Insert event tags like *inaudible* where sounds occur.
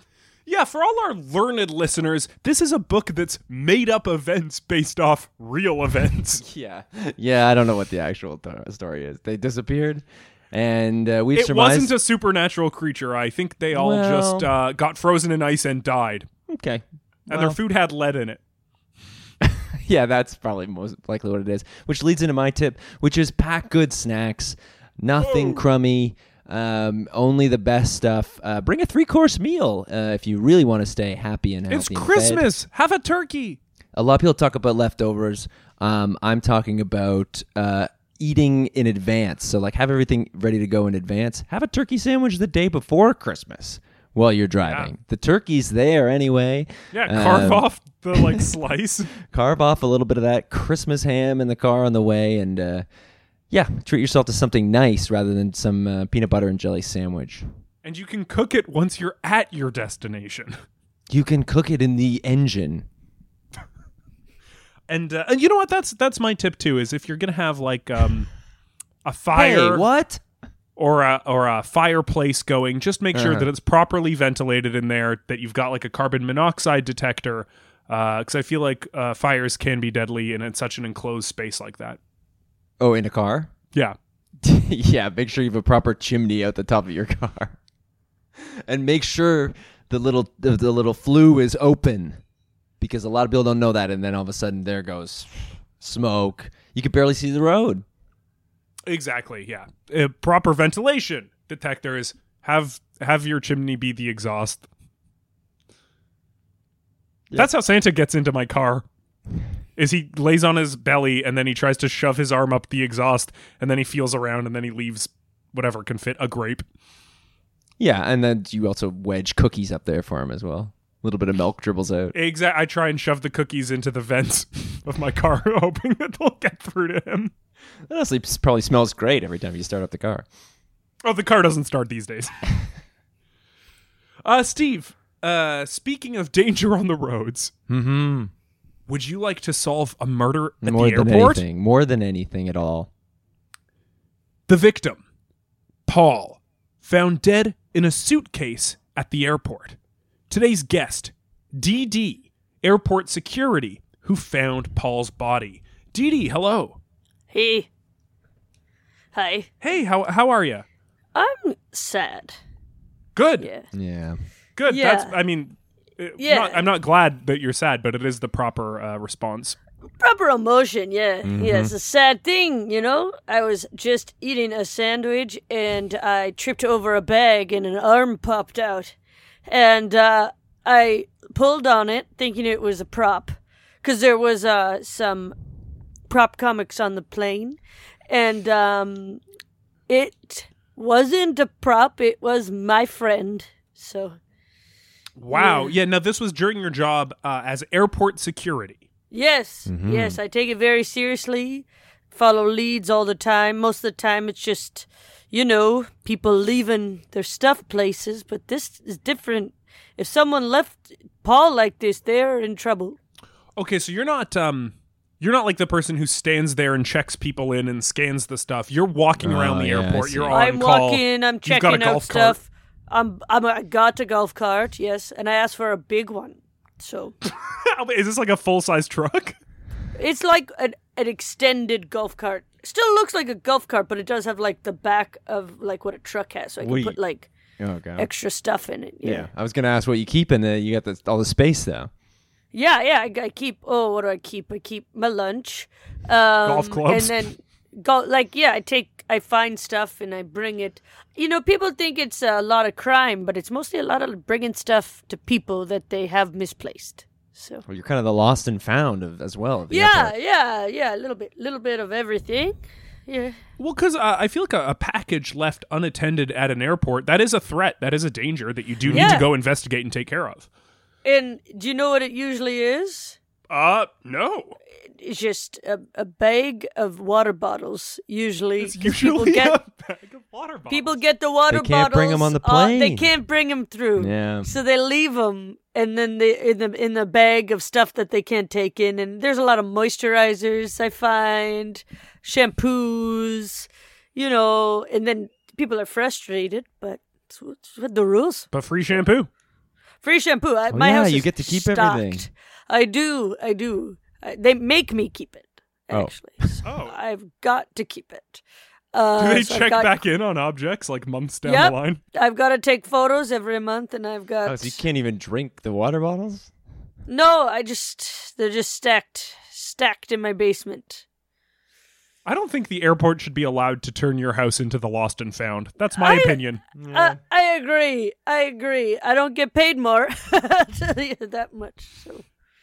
Yeah, for all our learned listeners, this is a book that's made up events based off real *laughs* events. Yeah, yeah, I don't know what the actual th- story is. They disappeared, and uh, we've it surmised. wasn't a supernatural creature. I think they all Well- just uh, got frozen in ice and died, okay, and Well. their food had lead in it. yeah, that's probably most likely what it is. Which leads into my tip, which is pack good snacks, nothing crummy, um, only the best stuff. Uh, bring a three course meal uh, if you really want to stay happy and healthy. It's and fed. Christmas. Have a turkey. A lot of people talk about leftovers. Um, I'm talking about uh, eating in advance. So, like, have everything ready to go in advance. Have a turkey sandwich the day before Christmas while you're driving. The turkey's there anyway. Yeah, carve Um, off the *laughs* like slice. carve off a little bit of that Christmas ham in the car on the way, and uh, yeah, treat yourself to something nice rather than some uh, peanut butter and jelly sandwich. And you can cook it once you're at your destination. You can cook it in the engine. And uh, and you know what? That's that's my tip too. Is if you're gonna have like um a fire *laughs* Hey, what? or a or a fireplace going, just make sure Uh-huh. that it's properly ventilated in there. That you've got like a carbon monoxide detector. Because I feel like uh, fires can be deadly in such an enclosed space like that. Oh, in a car? *laughs* Yeah. yeah, make sure you have a proper chimney out the top of your *laughs* car, and make sure the little the, the little flue is open, because a lot of people don't know that, and then all of a sudden there goes smoke. You could barely see the road. Exactly. Yeah. Uh, proper ventilation detectors. Have have your chimney be the exhaust. That's how Santa gets into my car. Is he lays on his belly and then he tries to shove his arm up the exhaust and then he feels around and then he leaves whatever can fit a grape. Yeah, and then you also wedge cookies up there for him as well. A little bit of milk dribbles *laughs* out. Exact. I try and shove the cookies into the vents *laughs* of my car, hoping that they'll get through to him. Honestly, it probably smells great every time you start up the car. Oh, the car doesn't start these days. *laughs* uh, Steve. Uh, speaking of danger on the roads, Mm-hmm. would you like to solve a murder at More the than airport? anything, more than anything at all. The victim, Paul, found dead in a suitcase at the airport. Today's guest, DD, airport security, who found Paul's body. DD, hello. Hey. Hi. Hey, how how are you? I'm sad. Good. Yeah. Yeah. Good. Yeah. That's I mean uh, Yeah. not- I'm not glad that you're sad, but it is the proper uh, response. Proper emotion, yeah. Yeah, it's a sad thing, you know? I was just eating a sandwich and I tripped over a bag and an arm popped out. And uh, I pulled on it thinking it was a prop. Because there was uh, some prop comics on the plane. And um, it wasn't a prop, it was my friend. So, Wow. Yeah. Now this was during your job uh, as airport security. Yes, Mm-hmm. yes, I take it very seriously. Follow leads all the time. Most of the time, it's just, you know, people leaving their stuff places. But this is different. If someone left Paul like this, they're in trouble. Okay, so you're not um you're not like the person who stands there and checks people in and scans the stuff. You're walking around Oh, the yeah, I airport. see. You're on I'm call. *laughs* walking. I'm You've got a checking out golf cart. stuff. I'm, I'm. I got a golf cart. Yes, and I asked for a big one. *laughs* So Is this like a full size truck? it's like an an extended golf cart. Still looks like a golf cart, but it does have like the back of like what a truck has. So I can Wait. put like Oh god. extra stuff in it. yeah. I was gonna ask what you keep in there. You got the, all the space though. Yeah, yeah. I, I keep. Oh, what do I keep? I keep my lunch, um, Golf clubs. and then go. Like, yeah, I take. I find stuff and I bring it. You know, people think it's a lot of crime, but it's mostly a lot of bringing stuff to people that they have misplaced. So. Well, you're kind of the lost and found of as well. Of the Yeah, airport. yeah, yeah. A little bit, little bit of everything. Yeah. Well, because uh, I feel like a, a package left unattended at an airport that is a threat. That is a danger that you do need to Yeah. go investigate and take care of. And do you know what it usually is? Uh, no. It's just a, a bag of water bottles. Usually, It's 'cause usually people get a bag of water bottles. People get the water They can't bottles. bring 'em on the uh, they plane. can't bring them through. Yeah. So they leave them, and then they in the in the bag of stuff that they can't take in. And there's a lot of moisturizers I find, shampoos, you know. And then people are frustrated, but it's, it's what the rules. But free shampoo. Free shampoo. I, Oh, my yeah, house. you is get to keep stocked. everything. I do. I do. I, they make me keep it. Oh. Actually, so Oh. I've got to keep it. Uh, Do *laughs* they so I've check got- back in on objects like months down Yep. the line? I've got to take photos every month, and I've got Oh, so you can't even drink the water bottles. no. I just they're just stacked, stacked in my basement. I don't think the airport should be allowed to turn your house into the lost and found. That's my I- opinion. I, Uh, I agree. I agree. I don't get paid more *laughs* I'll tell you that much. So